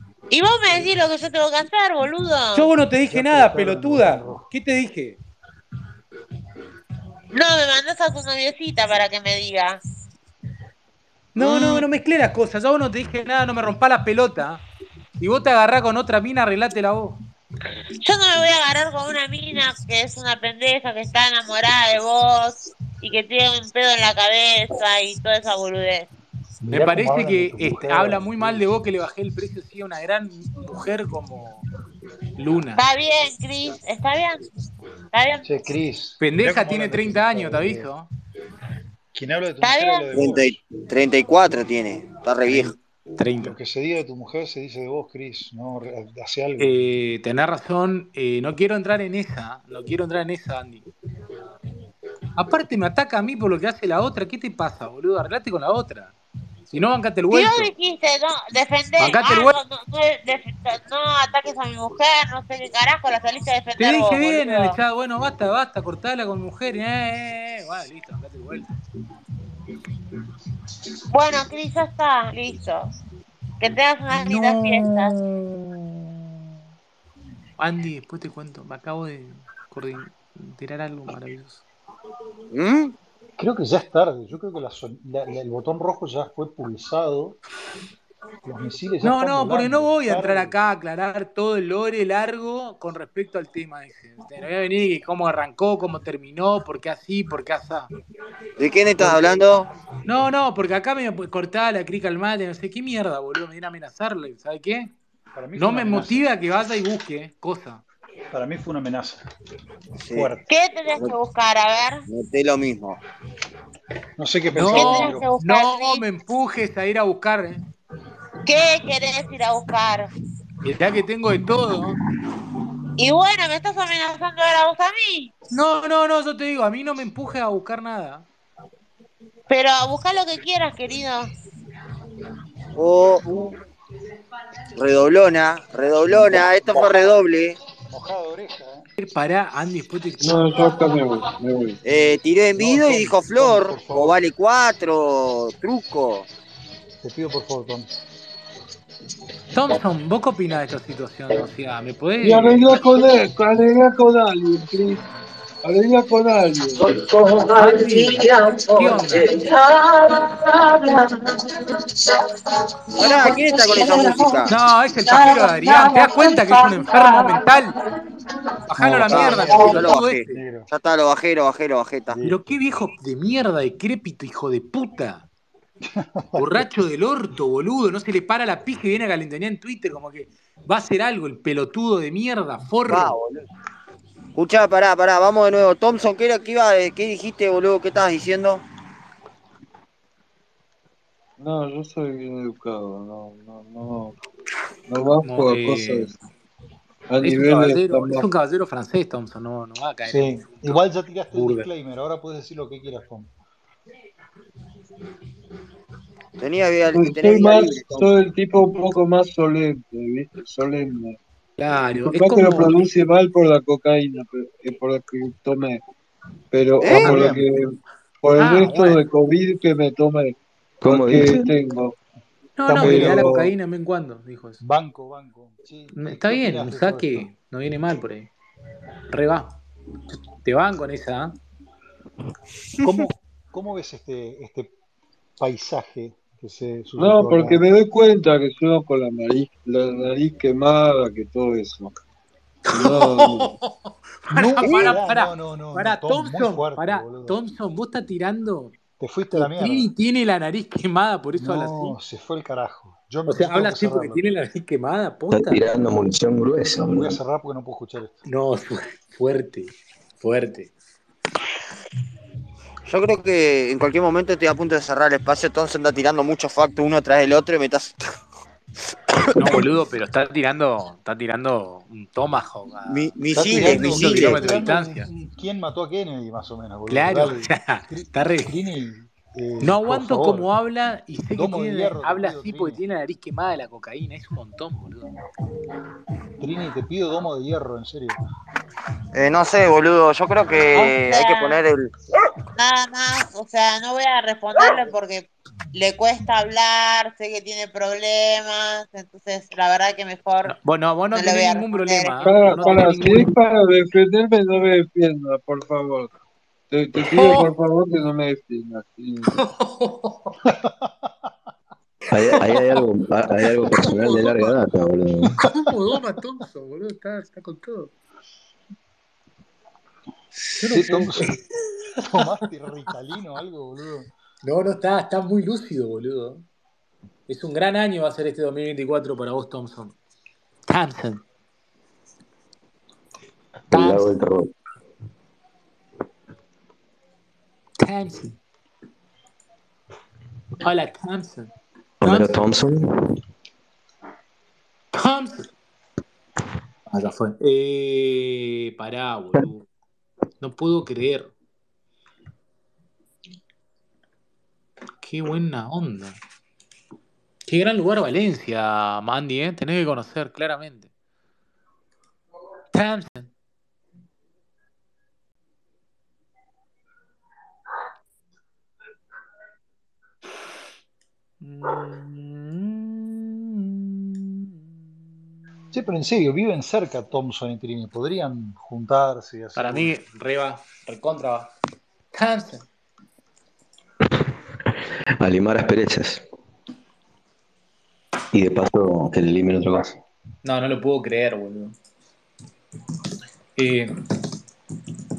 Y vos me decís lo que yo tengo que hacer, boludo. Yo vos no te dije nada, pelotuda. ¿Qué te dije? No, me mandás a tu noviecita para que me diga. No, no, no mezclé las cosas. Yo vos no te dije nada, no me rompá la pelota. Y vos te agarrás con otra mina, arreglátela vos. Yo no me voy a agarrar con una mina que es una pendeja, que está enamorada de vos y que tiene un pedo en la cabeza y toda esa boludez. Me Mirá cómo parece hablan de que tu este, mujer, habla muy mal de vos que le bajé el precio sí a una gran mujer como Luna. Está bien, Cris, está bien, está bien, Che, Cris. Pendeja mirá cómo tiene hablan de tu 30 años, te mujer, boludo. aviso. Quien habla de tu está mujer habla de bien. Treinta vos. y- 34 tiene, está re viejo. 30. Lo que se diga de tu mujer se dice de vos, Cris. No, Re- hace algo. Eh, tenés razón, eh, no quiero entrar en esa, no quiero entrar en esa, Andy. Aparte me ataca a mí por lo que hace la otra, ¿qué te pasa, boludo? Arreglate con la otra. Si no, bancate el Si vos vuelto. dijiste, no, defender, Bancate el ah, vuelto. no, no, no, def- no ataques a mi mujer, no sé qué carajo, la saliste a Te defender dije vos, bien en el boludo. chat, bueno, basta, basta, cortala con mujer. Eh, eh, eh. Bueno, listo, bancate el vuelto. Bueno, Cris, ya está, listo. Que tengas unas lindas fiestas. No. Andy, después te cuento, me acabo de coordinar tirar algo maravilloso. Creo que ya es tarde. Yo creo que la son- la- la- el botón rojo ya fue pulsado Los misiles ya No, están no, porque volando, no voy a Harry. entrar acá a aclarar todo el lore largo con respecto al tema. Dije, Usted, no voy a venir y cómo arrancó, cómo terminó, por qué así, por qué asá. ¿De quién estás hablando? No, no, porque acá me cortaba la crica al mate, no sé qué mierda, boludo, me viene a amenazarle, ¿sabe qué? mí fue No una me amenaza. motiva que vaya y busque cosa. Para mí fue una amenaza. Fuerte. ¿Qué tenés que buscar? A ver. Noté lo mismo. No sé qué pensás, ¿Qué tenés que No, buscar, no me empujes a ir a buscar. ¿eh? ¿Qué querés ir a buscar? Mirá que tengo de todo. Y bueno, me estás amenazando ahora vos a mí. No, no, no, yo te digo, a mí no me empujes a buscar nada. Pero busca lo que quieras, querido. Oh, redoblona, redoblona, esto fue redoble. ¿eh? Pará, Andy, después te... No, yo acá me voy, me voy. Eh, tiré en vido y dijo Flor, o vale cuatro, truco. Te pido por favor, Tom. Thompson, ¿vos qué opinás de esta situación? O sea, ¿me podés...? Y arregla con él, arregla con alguien, Cris. Arregla con alguien. Andy, ¿qué Pará, ¿quién está con esa música? No, es el pajero de Adrián. ¿Te das cuenta que es un enfermo mental? Bajalo a la Ah, mierda, ya, ya lo pelotudo bajé. este. Ya está, lo bajé, lo bajé, lo bajé. está. Pero qué viejo de mierda, decrépito, hijo de puta. Borracho del orto, boludo. No se le para la pija y viene a calentonear en Twitter como que va a hacer algo el pelotudo de mierda, Va, forro. boludo. Escuchá, pará, pará, vamos de nuevo. Thompson, ¿qué, era, qué, iba, qué dijiste, boludo? ¿Qué estabas diciendo? No, yo soy bien educado, no, no, no. No bajo a eh, cosas a Es un, niveles caballero, tan es un bajos. caballero francés, Thompson. No, no va a caer. Sí. Igual ya tiraste el Burda. disclaimer, ahora puedes decir lo que quieras, Tom. Tenía vía, Soy, tenés soy vía más, libre, Thompson. soy el tipo un poco más solemne, ¿viste? Solemne. Claro, es Capaz que lo como. pronuncie mal por la cocaína, pe- eh, por lo que tomé, pero, ¿Eh? o por lo que, por el Ah, resto bueno. de COVID que me tomé, ¿Cómo porque dice? tengo, No, no, que le da la pero cocaína de vez en cuando, dijo eso. Banco, banco. Sí. No, ¿Qué, Está qué bien, opinas un de todo esto? saque no viene mal por ahí. Re va. Te van con esa. ¿ah? ¿Cómo, cómo ves este, este paisaje que se no, suscitó porque acá? me doy cuenta que yo con la nariz, la nariz quemada, que todo eso. No, Pará, No, pará, pará, pará. no, no, no, no, Pará, Tom, muy Thompson, fuerte, pará. boludo. Thompson, vos estás tirando Te fuiste a que la Trini mierda. tiene la nariz quemada, por eso habla así. No, se fue el carajo. Yo, O yo sea, tengo habla que así porque cerrarlo. tiene la nariz quemada, Está posta. tirando munición gruesa, Lo voy a boludo. cerrar porque no puedo escuchar esto. No, fu- fuerte, fuerte. Yo creo que en cualquier momento estoy a punto de cerrar el espacio. Thompson está tirando muchos factos uno tras el otro y me estás. No, boludo, pero está tirando, está tirando un tomahawk Mi- a Está misiles, tirando, 5 está misiles. kilómetros de tirando un, distancia. un quién mató a Kennedy, más o menos, boludo. Claro, o Dale, sea, Tri- está re. Trini, No eh, por aguanto favor. cómo habla y sé que Domo de tiene, hierro, te habla pido, así porque Trini. tiene la nariz quemada de la cocaína. Es un montón, boludo. Trini, te pido domo de hierro, en serio. Eh, no sé, boludo. Yo creo que Ah. hay que poner el. Nada más, o sea, no voy a responderle porque le cuesta hablar, sé que tiene problemas, entonces la verdad que mejor Bueno, vos no no le voy tenés a ningún Eh, responder. problema, ¿ah? para, Vos no tenés para, si ningún. es para defenderme, no me defienda, por favor. Te, te pido Oh. por favor que no me defiendas. sí. Ahí, ahí hay algo, hay algo personal de larga data, boludo. ¿Cómo doma Thompson, boludo? Está, está con todo. Yo no ¿Qué, puedo. Tom? ¿Tomaste Ritalino o algo, boludo? No, no, está, está muy lúcido, boludo. Es un gran año va a ser este 2024 para vos, Thompson. Thompson. El lago Thompson. del terror. Thompson. Hola, Thompson. Homero Thompson. Thompson. Thompson. Ah, ya fue. Eh, pará, boludo. No puedo creer. Qué buena onda. Qué gran lugar Valencia, Mandy, ¿eh? Tenés que conocer claramente. Thompson. Sí, pero en serio, viven cerca Thompson y Trini. Podrían juntarse y hacer Para un... mí, reba, recontra va. Thompson. A limar asperezas. Y de paso que le elimine otro caso. No, no lo puedo creer, boludo. Eh,